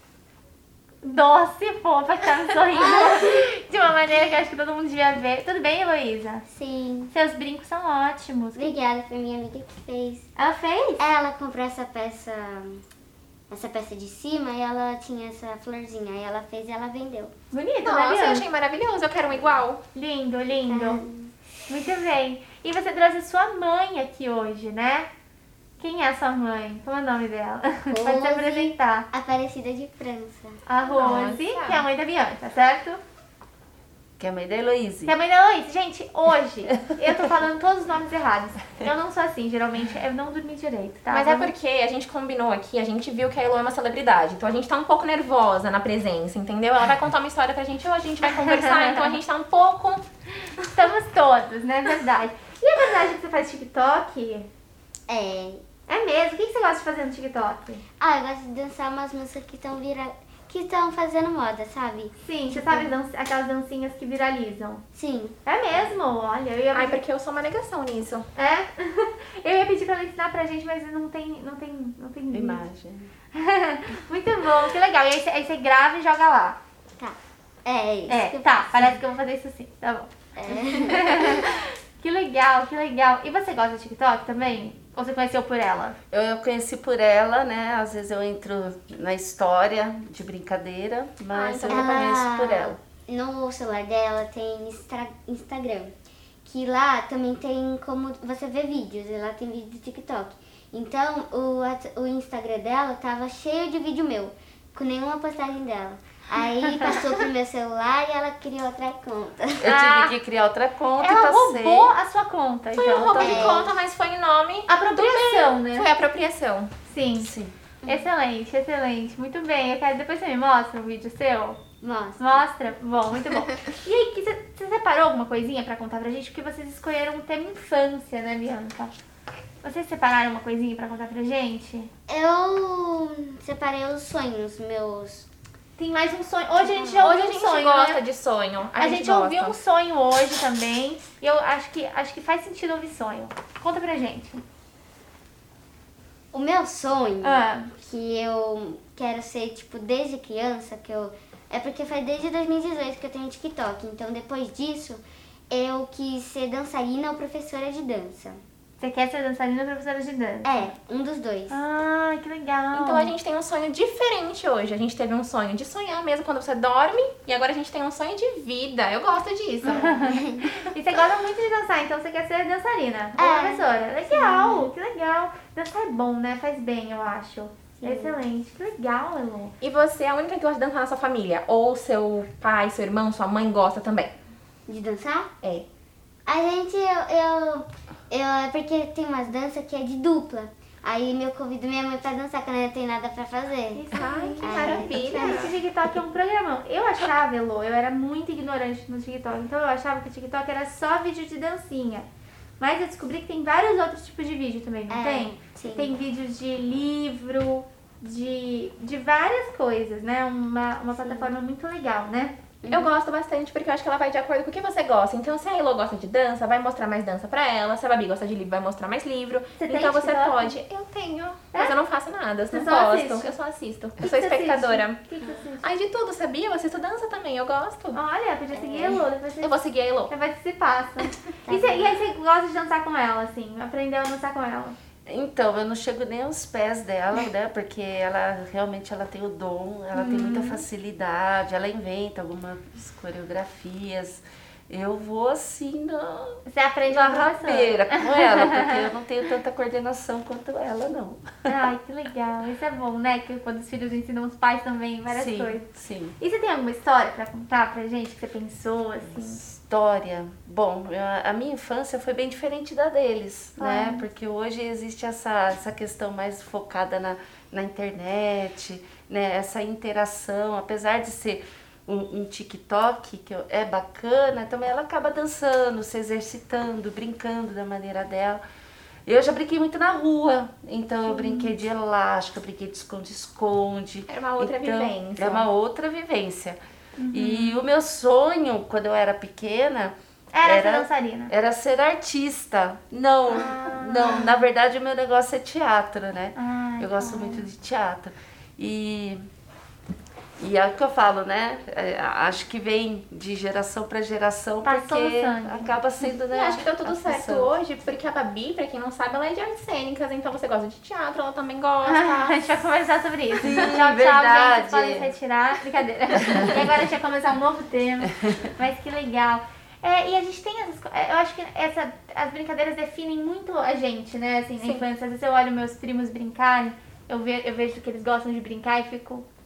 Doce, fofa, que tá me sorrindo. de uma maneira que eu acho que todo mundo devia ver. Tudo bem, Heloísa? Sim. Seus brincos são ótimos. Obrigada pra minha amiga que fez. Ela fez? Ela comprou essa peça, essa peça de cima e ela tinha essa florzinha. Aí ela fez e ela vendeu. Bonito, né, Nossa, Bianca? assim, eu achei maravilhoso. Eu quero um igual. Lindo, lindo. Ah, É. Muito bem. E você trouxe sua mãe aqui hoje, né? Quem é sua mãe? Qual é o nome dela? Pode se Rose. apresentar. Aparecida de França. A Rose, Nossa. que é a mãe da Bianca, certo? Que é a mãe da Heloísa. E a mãe da Heloísa, gente, hoje eu tô falando todos os nomes errados. Eu não sou assim, geralmente eu não dormi direito, tá? Mas é Vamos- porque a gente combinou aqui, a gente viu que a Elo é uma celebridade. Então a gente tá um pouco nervosa na presença, entendeu? Ela vai contar uma história pra gente hoje, a gente vai conversar. então a gente tá um pouco. estamos todos, né? Verdade. E é verdade que você faz TikTok? É. É mesmo? O que que você gosta de fazer no TikTok? Ah, eu gosto de dançar umas músicas que estão vira... que estão fazendo moda, sabe? Sim, você sabe dan- aquelas dancinhas que viralizam. Sim. Uhum. É mesmo, olha, eu ia Ai, porque eu sou uma negação nisso. É? Eu ia pedir pra ela ensinar pra gente, mas não tem. não tem. não tem vídeo. Imagem. Muito bom, que legal. E aí você, aí você grava e joga lá. Tá. É isso. que É, eu tá, faço. parece que eu vou fazer isso sim, tá bom. É. Que legal, que legal. E você gosta de TikTok também? Ou você conheceu por ela? Eu, eu conheci por ela, né? Às vezes eu entro na história de brincadeira, mas Ah, então eu ela- tá. conheço por ela. No celular dela tem Instra- Instagram. Que lá também tem como você ver vídeos. e Lá tem vídeo do TikTok. Então o, at- o Instagram dela tava cheio de vídeo meu, com nenhuma postagem dela. Aí passou pro meu celular e ela criou outra conta. Eu Ah. tive que criar outra conta Ela e passei. roubou a sua conta, Foi então. um roubo de É. conta, mas foi em nome. Apropriação, né? Foi apropriação. Sim. Sim. Excelente, excelente. Muito bem. Eu quero... Depois você me mostra um vídeo seu? Mostra. Mostra? Bom, muito bom. e aí, que você você separou alguma coisinha pra contar pra gente? Porque vocês escolheram o tema infância, né, Bianca? Vocês separaram uma coisinha pra contar pra gente? Eu separei os sonhos meus. Tem mais um sonho. Hoje a gente já Hoje ouviu a um gente sonho, gosta né? de sonho. A, gente, gosta. ouviu um sonho hoje também. E eu acho que, acho que faz sentido ouvir sonho. Conta pra gente. O meu sonho Ah. que eu quero ser, tipo, desde criança, que eu. É porque foi desde 2018 que eu tenho TikTok. Então depois disso, eu quis ser dançarina ou professora de dança. Você quer ser dançarina ou professora de dança? É, um dos dois. Ah, que legal. Então a gente tem um sonho diferente hoje. A gente teve um sonho de sonhar mesmo quando você dorme. E agora a gente tem um sonho de vida. Eu gosto disso. E você gosta muito de dançar, então você quer ser dançarina ou É. professora. Legal, que legal. Dançar é bom, né? Faz bem, eu acho. Excelente. Que legal, Elo. e você é a única que gosta de dançar na sua família. Ou seu pai, seu irmão, sua mãe gosta também. De dançar? É. A gente, eu, eu, eu- É porque tem umas danças que é de dupla. Aí meu convido minha mãe pra dançar quando ela não tem nada pra fazer. Ai, que Ai, maravilha. Esse TikTok é um programão. Eu achava, Elo, eu era muito ignorante no TikTok. Então eu achava que o TikTok era só vídeo de dancinha. Mas eu descobri que tem vários outros tipos de vídeo também, não É, tem? sim. Tem vídeos de livro, de, de várias coisas, né? Uma, uma plataforma muito legal, né? Eu gosto bastante porque eu acho que ela vai de acordo com o que você gosta. Então, se a Elo gosta de dança, vai mostrar mais dança pra ela. Se a Babi gosta de livro, vai mostrar mais livro. Você tem né? então você TikTok? pode. Eu tenho. Mas eu não faço nada, eu Você não só posto. assiste? Eu É? só assisto. Que Eu sou que você assiste? espectadora. Que que você assiste? Ai, de tudo, sabia? Você assisto dança também, eu gosto. Olha, podia seguir a Lu, depois você, Eu vou seguir a Elo. você vai que se passa. e, você- e aí você gosta de dançar com ela, assim, aprendeu a dançar com ela. Então, eu não chego nem aos pés dela, né? Porque ela realmente ela tem o dom, ela tem muita facilidade, ela inventa algumas coreografias. Eu vou assim na, Você aprende na a dançar. rabeira com ela, porque eu não tenho tanta coordenação quanto ela, não. Ai, que legal. Isso é bom, né? Que quando os filhos ensinam os pais também várias sim, coisas. sim. E você tem alguma história pra contar pra gente que você pensou, assim? história. Bom, a, a minha infância foi bem diferente da deles, Ah, é? né? Porque hoje existe essa, essa questão mais focada na, na internet, né? Essa interação, apesar de ser um, um TikTok que eu- é bacana, também ela acaba dançando, se exercitando, brincando da maneira dela. Eu já brinquei muito na rua, então eu brinquei de elástico, eu brinquei de esconde-esconde. É uma outra Então, vivência. É uma outra vivência. Uhum. E o meu sonho, quando eu era pequena, Era, essa Era- É. dançarina. era ser artista. Não, Ah. não. Na verdade, o meu negócio é teatro, né? Ai, eu gosto muito de teatro. E, e é o que eu falo, né? É, acho que vem de geração para geração, Passou no porque sangue. acaba sendo, E né? acho que deu tudo a certo função. hoje, porque a Babi, pra quem não sabe, ela é de artes cênicas, então você gosta de teatro, ela também gosta. Ah, a gente vai conversar sobre isso. tchau, tchau, gente. verdade. Vocês podem se retirar. Brincadeira. e agora a gente vai começar um novo tema. Mas que legal. É, e a gente tem essas co- é, Eu acho que essa, as brincadeiras definem muito a gente, né? Assim, na Sim. infância. Às vezes eu olho meus primos brincarem, eu, ve, eu vejo que eles gostam de brincar e fico.